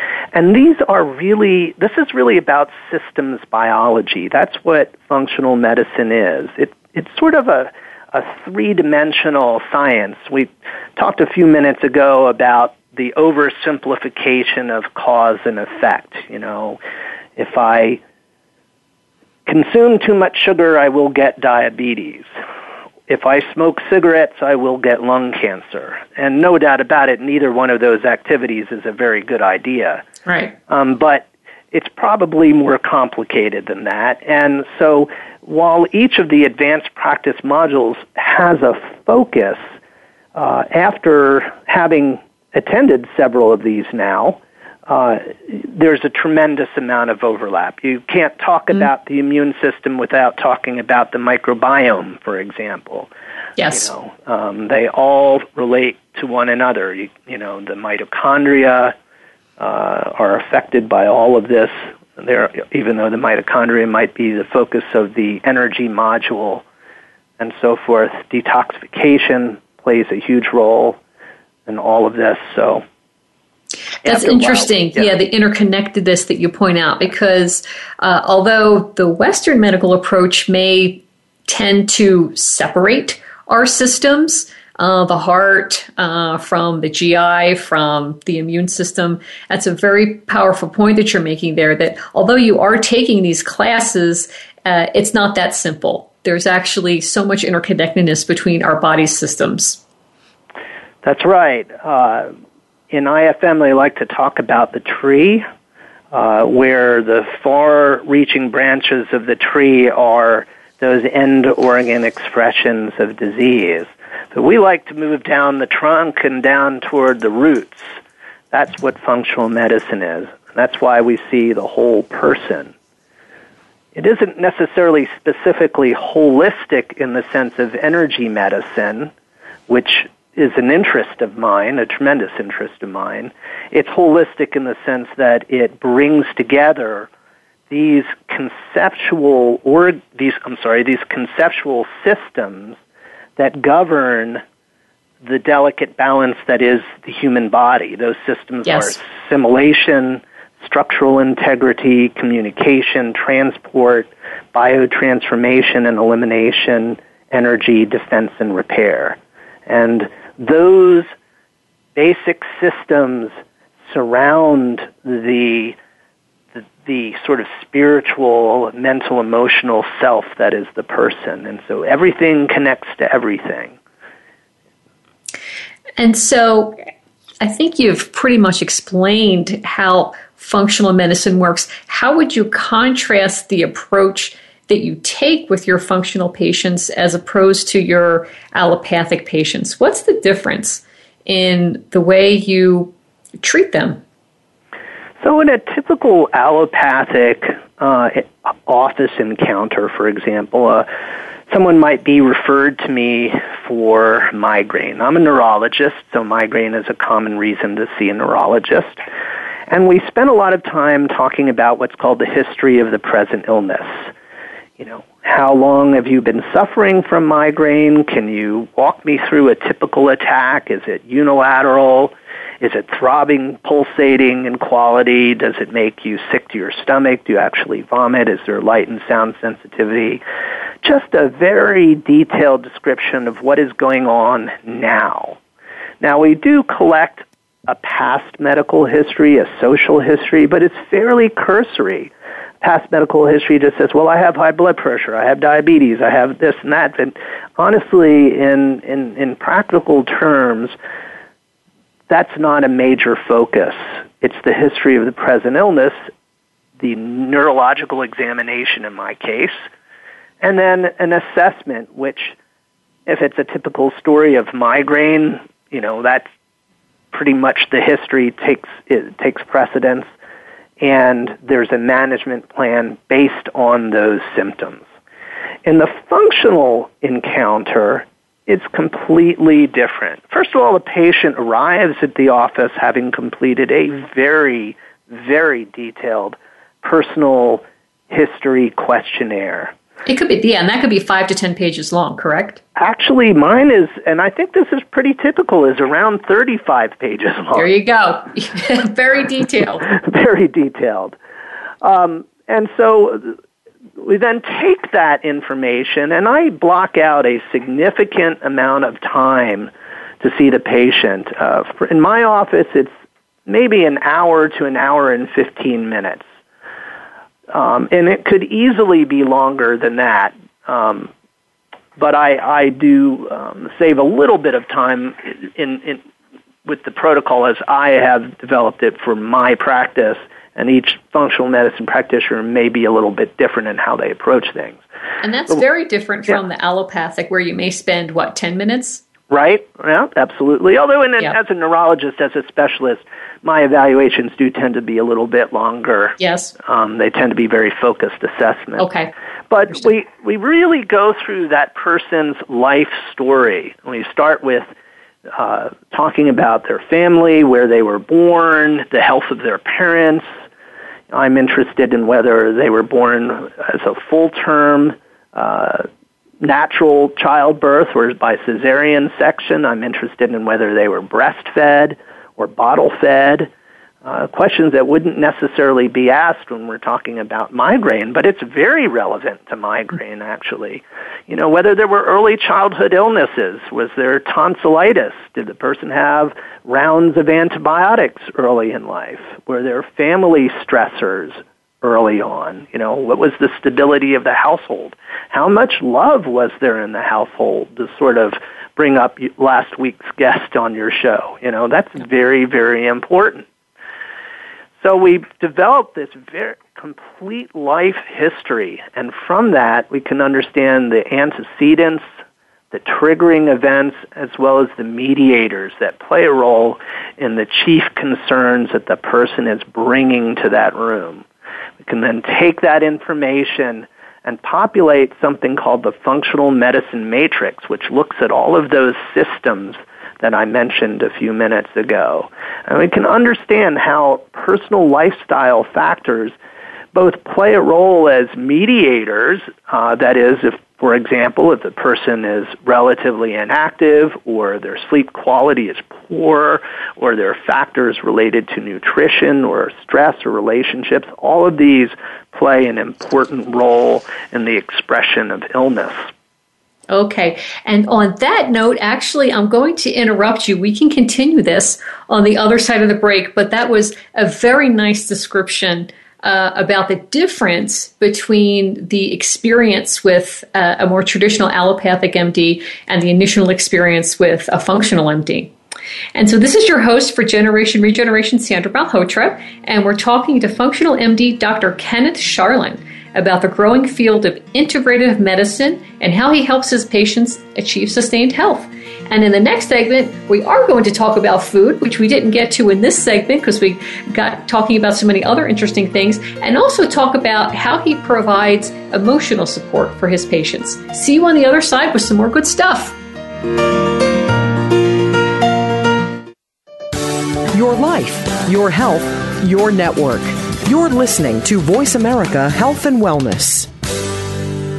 And these are really, this is really about systems biology. That's what functional medicine is. It, it's sort of a, a three dimensional science. We talked a few minutes ago about the oversimplification of cause and effect. You know, if I consume too much sugar, I will get diabetes. If I smoke cigarettes, I will get lung cancer. And no doubt about it, neither one of those activities is a very good idea. Right. Um, but it's probably more complicated than that. And so while each of the advanced practice modules has a focus, uh, after having attended several of these now, uh, there's a tremendous amount of overlap. You can't talk mm about the immune system without talking about the microbiome, for example. Yes. You know, um, they all relate to one another. You, you know, the mitochondria uh, are affected by all of this. There, even though the mitochondria might be the focus of the energy module and so forth, detoxification plays a huge role in all of this. So that's interesting. Yeah. yeah. the interconnectedness that you point out, because uh, although the Western medical approach may tend to separate our systems, uh, the heart uh, from the GI, from the immune system. That's a very powerful point that you're making there. That although you are taking these classes, uh, it's not that simple. There's actually so much interconnectedness between our body systems. That's right. In IFM, they like to talk about the tree, uh, where the far reaching branches of the tree are those end organ expressions of disease. But we like to move down the trunk and down toward the roots. That's what functional medicine is. That's why we see the whole person. It isn't necessarily specifically holistic in the sense of energy medicine, which is an interest of mine, a tremendous interest of mine. It's holistic in the sense that it brings together these conceptual or these I'm sorry, these conceptual systems that govern the delicate balance that is the human body. Those systems yes. are assimilation, structural integrity, communication, transport, biotransformation and elimination, energy, defense and repair. And those basic systems surround the, the, sort of spiritual, mental, emotional self that is the person, and so everything connects to everything. And so, I think you've pretty much explained how functional medicine works. How would you contrast the approach? That you take with your functional patients as opposed to your allopathic patients? What's the difference in the way you treat them? So, in a typical allopathic uh, office encounter, for example, uh, someone might be referred to me for migraine. I'm a neurologist, so migraine is a common reason to see a neurologist. And we spend a lot of time talking about what's called the history of the present illness you know, how long have you been suffering from migraine? Can you walk me through a typical attack? Is it unilateral? Is it throbbing, pulsating in quality? Does it make you sick to your stomach? Do you actually vomit? Is there light and sound sensitivity? Just a very detailed description of what is going on now. Now, we do collect a past medical history, a social history, but it's fairly cursory past medical history just says, well, I have high blood pressure, I have diabetes, I have this and that. And honestly, in, in, in practical terms, that's not a major focus. It's the history of the present illness, the neurological examination in my case, and then an assessment, which, if it's a typical story of migraine, you know, that's pretty much the history takes it takes precedence and there's a management plan based on those symptoms. In the functional encounter, it's completely different. First of all, the patient arrives at the office having completed a very, very detailed personal history questionnaire. It could be, yeah, and that could be five to ten pages long, correct? Actually, mine is, and I think this is pretty typical, is around 35 pages long. There you go. Very detailed. Very detailed. Um, and so we then take that information, and I block out a significant amount of time to see the patient. Uh, in my office, it's maybe an hour to an hour and 15 minutes. Um, and it could easily be longer than that. Um, but I, I do um, save a little bit of time in, in, with the protocol as I have developed it for my practice, and each functional medicine practitioner may be a little bit different in how they approach things. And that's very different from the allopathic, where you may spend, what, 10 minutes? Right, yeah, absolutely. Although, in as a neurologist, as a specialist, my evaluations do tend to be a little bit longer. Yes. Um, they tend to be very focused assessments. Okay. But we, we really go through that person's life story. We start with uh, talking about their family, where they were born, the health of their parents. I'm interested in whether they were born as a full term uh, natural childbirth or by cesarean section. I'm interested in whether they were breastfed or bottle fed uh, questions that wouldn't necessarily be asked when we're talking about migraine, but it's very relevant to migraine actually. You know, whether there were early childhood illnesses, was there tonsillitis? Did the person have rounds of antibiotics early in life? Were there family stressors early on? You know, what was the stability of the household? How much love was there in the household to sort of bring up last week's guest on your show? You know, that's very, very important. So we developed this very complete life history, and from that we can understand the antecedents, the triggering events, as well as the mediators that play a role in the chief concerns that the person is bringing to that room. We can then take that information and populate something called the functional medicine matrix, which looks at all of those systems that I mentioned a few minutes ago. And we can understand how personal lifestyle factors both play a role as mediators, uh, that is, if for example, if the person is relatively inactive or their sleep quality is poor or there are factors related to nutrition or stress or relationships, all of these play an important role in the expression of illness. Okay. And on that note, actually, I'm going to interrupt you. We can continue this on the other side of the break, but that was a very nice description uh, about the difference between the experience with uh, a more traditional allopathic MD and the initial experience with a functional MD. And so this is your host for Generation Regeneration, Sandra Malhotra, and we're talking to functional MD Dr. Kenneth Sharlin about the growing field of integrative medicine and how he helps his patients achieve sustained health. And in the next segment, we are going to talk about food, which we didn't get to in this segment because we got talking about so many other interesting things, and also talk about how he provides emotional support for his patients. See you on the other side with some more good stuff. Your life, your health, your network. You're listening to Voice America Health and Wellness.